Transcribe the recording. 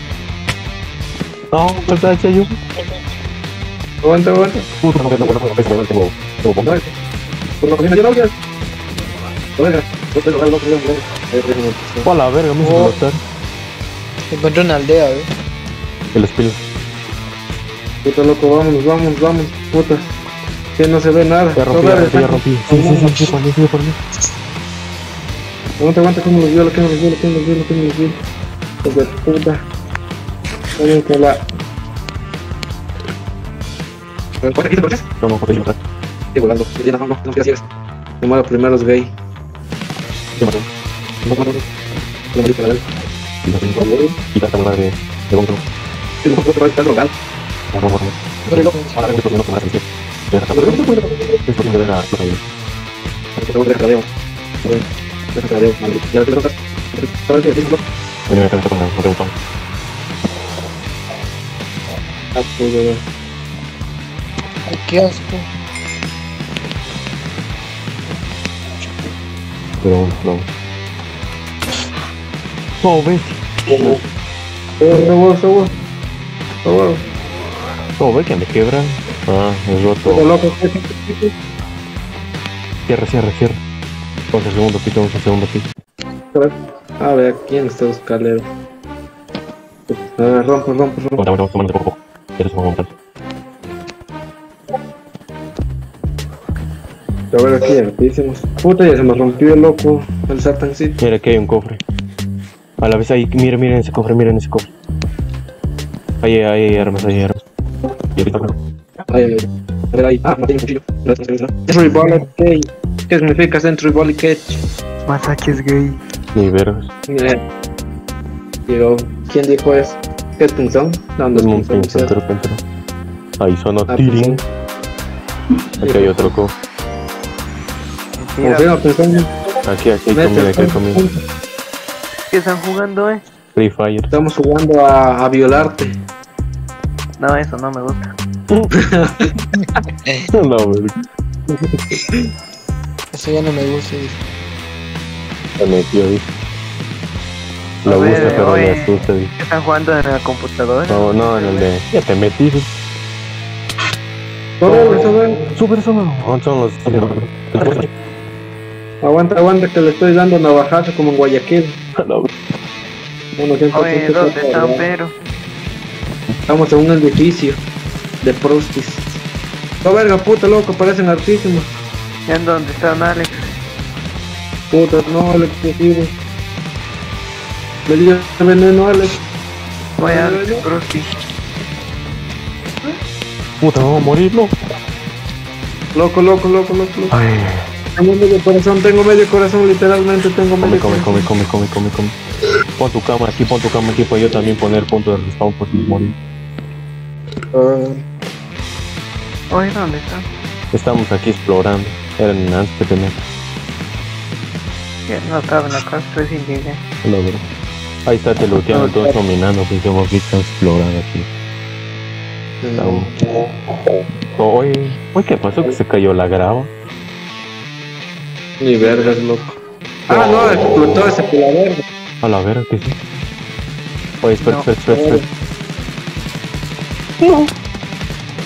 No, Masachi, ayúdame. Aguanta, aguanta. Puta, no, no, no, no, no, tengo, tengo bomba. No, Por la cocina, yo no voy a- Verga, yo tengo algo que ver, Ahí A la verga, me hizo Oh. explotar. Encontré una aldea, ¿eh? El espíritu. Puta loco, vámonos, vámonos, vámonos, puta. Que no se ve nada. Ya rompí, ya rompí, ya rompí. Sí, sí, sí, sí, por mí, sí, por mí. Aguanta, aguanta, que me los viola, que me los viola, que me los viola, que me los viola. Hijo de puta. Oye, que la. ¿Por aquí te no, por ahí, atrás. Estoy volando. Ya, No, no, no, no. No, no, no. No Gonzo. Sí, no, no, no. No, no, no, no. Dices, no. Te qué asco. Pero no. No, ves. Robó, robó. Robó. No, ves que me quebra. Ah, es roto. Cierra, cierra, cierra. Vamos al segundo piso, vamos al segundo piso. A ver, ¿quién está escalero? A ver, rompe, rompe, rompe. A ver, aquí, altísimos. Puta, ya se me rompió el loco. El sartancito. Mira que hay un cofre. A la vez ahí, mira, mira ese cofre, mira en ese cofre. Ahí, ahí hay armas, ahí hay armas. Y ahorita Ay, ay, ay. A ver, ahí. Ah, maté un cuchillo. Entry Bullet Cage. ¿Qué significa Entry Bullet Cage? Masachi es gay. ni. Eh, Digo, ¿quién dijo eso? ¿Qué punzón? ¿Dónde Es es un punzón? pero pero. Ahí sonó tiring. Aquí hay otro cofre. Sea, punzón. Aquí, aquí hay comida, aquí hay comida. ¿Qué están jugando, eh? Free Fire. Estamos jugando a, a violarte. No, eso no me gusta. no, verga. Eso ya no me gusta. dice. Se metió, A gusta, pero oye. asusta, dice. ¿Qué están jugando en la computadora? No, no, en el de. Ya te. Sube, sube. Súper, súper. No, son los. Aguanta, aguanta, que le estoy dando navajazo como en Guayaquil. No, Bueno. Oye. ¿dónde están, pero? Estamos en un edificio de prostis. No, verga, puta, loco, parecen hartísimos. ¿En dónde están, Alex? Puta, no, Alex, ¿qué sigue? Me dio veneno, Alex. Voy a. Krusty. Puta, vamos a morir. Loco, loco, loco, loco, loco. Ay. Tengo medio corazón, tengo medio corazón, literalmente tengo medio come, corazón. come, come, come, come, come. Pon tu cama aquí, pon tu cama aquí para yo también poner punto de respawn por si morir. Ah, Oye, ¿dónde están? Estamos aquí explorando. Eran antes que tener. Ya no caben acá, estoy sin dinero. No, bro. Ahí está te looteando, todos dominando, pues hemos visto explorar aquí. Estamos. Oye, oye, ¿qué pasó? Que se cayó la grava. Ni vergas, loco. Ah, no, explotó ese pila verde. A la vera, que sí. Oye, espera, No. espera, espera, espera.